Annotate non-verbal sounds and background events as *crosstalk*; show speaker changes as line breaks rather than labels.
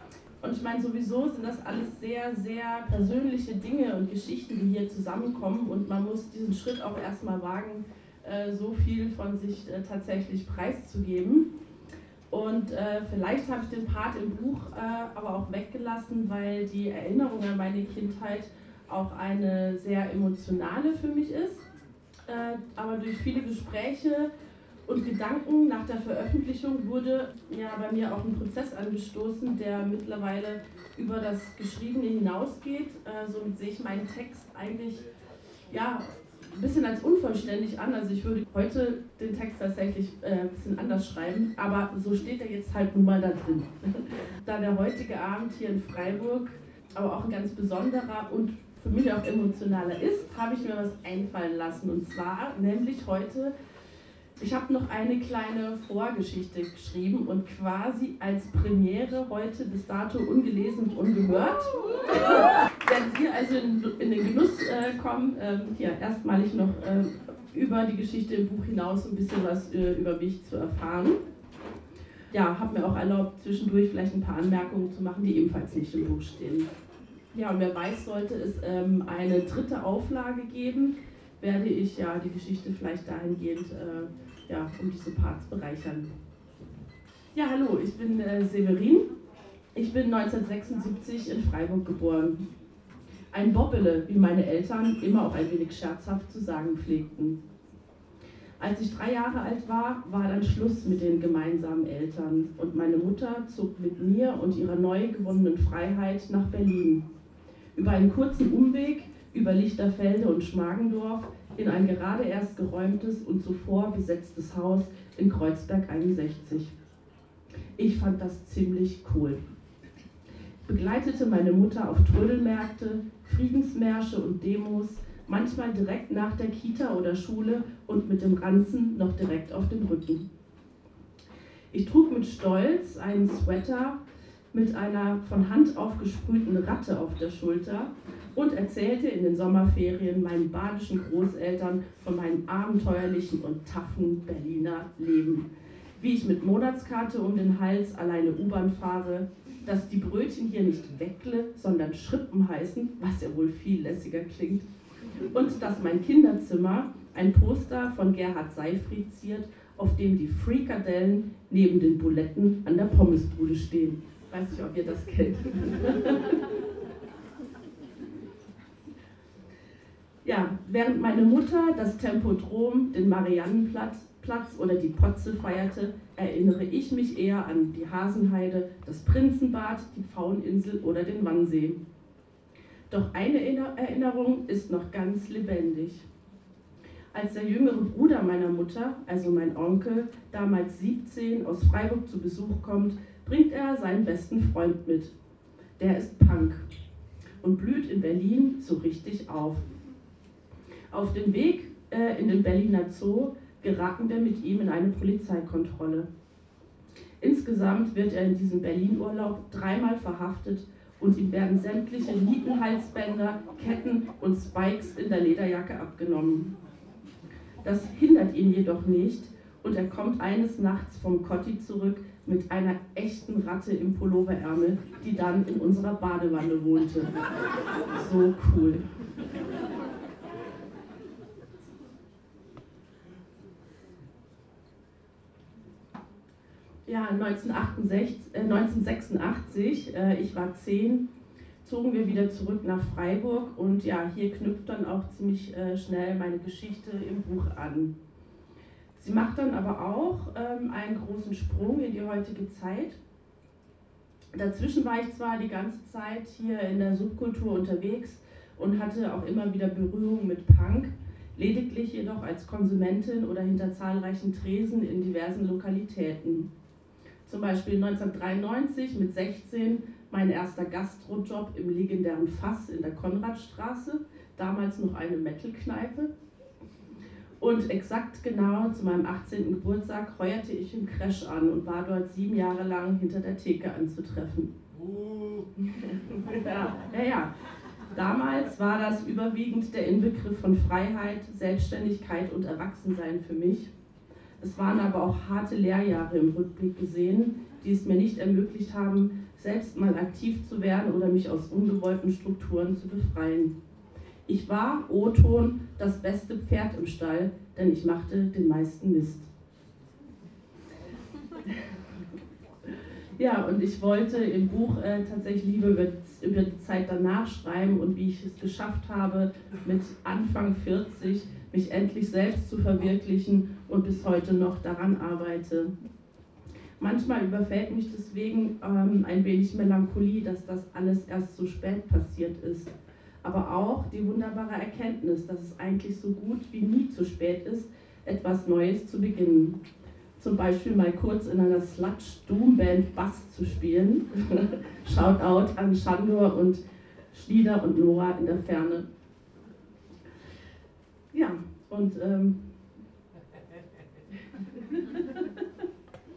Und ich meine, sowieso sind das alles sehr, sehr persönliche Dinge und Geschichten, die hier zusammenkommen. Und man muss diesen Schritt auch erstmal wagen, äh, so viel von sich äh, tatsächlich preiszugeben. Und äh, vielleicht habe ich den Part im Buch äh, aber auch weggelassen, weil die Erinnerung an meine Kindheit auch eine sehr emotionale für mich ist. Äh, aber durch viele Gespräche und Gedanken nach der Veröffentlichung wurde ja bei mir auch ein Prozess angestoßen, der mittlerweile über das Geschriebene hinausgeht. Äh, somit sehe ich meinen Text eigentlich ja, ein bisschen als unvollständig an. Also ich würde heute den Text tatsächlich äh, ein bisschen anders schreiben, aber so steht er jetzt halt nun mal da drin. *laughs* da der heutige Abend hier in Freiburg aber auch ein ganz besonderer und für mich auch emotionaler ist, habe ich mir was einfallen lassen. Und zwar nämlich heute ich habe noch eine kleine Vorgeschichte geschrieben und quasi als Premiere heute bis dato ungelesen und ungehört. Wenn ihr also in, den Genuss äh, kommen, ähm, hier erstmalig noch äh, über die Geschichte im Buch hinaus ein bisschen was äh, über mich zu erfahren. Ja, habe mir auch erlaubt, zwischendurch vielleicht ein paar Anmerkungen zu machen, die ebenfalls nicht im Buch stehen. Ja, und wer weiß, sollte es ähm, eine dritte Auflage geben, werde ich ja die Geschichte vielleicht dahingehend äh, ja, um diese Parts bereichern. Ja, hallo, ich bin äh, Severin. Ich bin 1976 in Freiburg geboren. Ein Bobbele, wie meine Eltern immer auch ein wenig scherzhaft zu sagen pflegten. Als ich drei Jahre alt war, war dann Schluss mit den gemeinsamen Eltern und meine Mutter zog mit mir und ihrer neu gewonnenen Freiheit nach Berlin. Über einen kurzen Umweg über Lichterfelde und Schmargendorf in ein gerade erst geräumtes und zuvor besetztes Haus in Kreuzberg 61. Ich fand das ziemlich cool. Begleitete meine Mutter auf Trödelmärkte, Friedensmärsche und Demos, manchmal direkt nach der Kita oder Schule und mit dem Ranzen noch direkt auf dem Rücken. Ich trug mit Stolz einen Sweater mit einer von Hand aufgesprühten Ratte auf der Schulter und erzählte in den Sommerferien meinen badischen Großeltern von meinem abenteuerlichen und taffen Berliner Leben. Wie ich mit Monatskarte um den Hals alleine U-Bahn fahre, dass die Brötchen hier nicht Weckle, sondern Schrippen heißen, was ja wohl viel lässiger klingt, und dass mein Kinderzimmer ein Poster von Gerhard Seifried ziert, auf dem die Frikadellen neben den Buletten an der Pommesbude stehen. Weiß nicht, ob ihr das kennt. ja, während meine Mutter das Tempodrom, den Mariannenplatz Platz oder die Potze feierte, erinnere ich mich eher an die Hasenheide, das Prinzenbad, die Pfaueninsel oder den Wannsee. Doch eine Erinnerung ist noch ganz lebendig. Als der jüngere Bruder meiner Mutter, also mein Onkel, damals 17 aus Freiburg zu Besuch kommt, bringt er seinen besten Freund mit. Der ist Punk und blüht in Berlin so richtig auf. Auf dem Weg äh, in den Berliner Zoo geraten wir mit ihm in eine Polizeikontrolle. Insgesamt wird er in diesem Berlin-Urlaub dreimal verhaftet und ihm werden sämtliche Nietenhalsbänder, Ketten und Spikes in der Lederjacke abgenommen. Das hindert ihn jedoch nicht und er kommt eines Nachts vom Kotti zurück mit einer echten Ratte im Pulloverärmel, die dann in unserer Badewanne wohnte. So cool. Ja, 1968, äh, 1986, äh, ich war zehn, zogen wir wieder zurück nach Freiburg und ja, hier knüpft dann auch ziemlich äh, schnell meine Geschichte im Buch an. Sie macht dann aber auch ähm, einen großen Sprung in die heutige Zeit. Dazwischen war ich zwar die ganze Zeit hier in der Subkultur unterwegs und hatte auch immer wieder Berührung mit Punk, lediglich jedoch als Konsumentin oder hinter zahlreichen Tresen in diversen Lokalitäten. Zum Beispiel 1993 mit 16 mein erster Gastrojob im legendären Fass in der Konradstraße, damals noch eine Metal-Kneipe Und exakt genau zu meinem 18. Geburtstag heuerte ich im Crash an und war dort sieben Jahre lang hinter der Theke anzutreffen. Uh. *laughs* ja, ja, ja. Damals war das überwiegend der Inbegriff von Freiheit, Selbstständigkeit und Erwachsensein für mich. Es waren aber auch harte Lehrjahre im Rückblick gesehen, die es mir nicht ermöglicht haben, selbst mal aktiv zu werden oder mich aus ungewollten Strukturen zu befreien. Ich war, O-Ton, das beste Pferd im Stall, denn ich machte den meisten Mist. Ja, und ich wollte im Buch äh, tatsächlich lieber über, über die Zeit danach schreiben und wie ich es geschafft habe, mit Anfang 40 mich endlich selbst zu verwirklichen und bis heute noch daran arbeite. Manchmal überfällt mich deswegen ähm, ein wenig Melancholie, dass das alles erst so spät passiert ist. Aber auch die wunderbare Erkenntnis, dass es eigentlich so gut wie nie zu spät ist, etwas Neues zu beginnen zum Beispiel mal kurz in einer Sludge Doom Band Bass zu spielen. *laughs* Shoutout an Shandor und Schlieder und Nora in der Ferne. Ja, und ähm,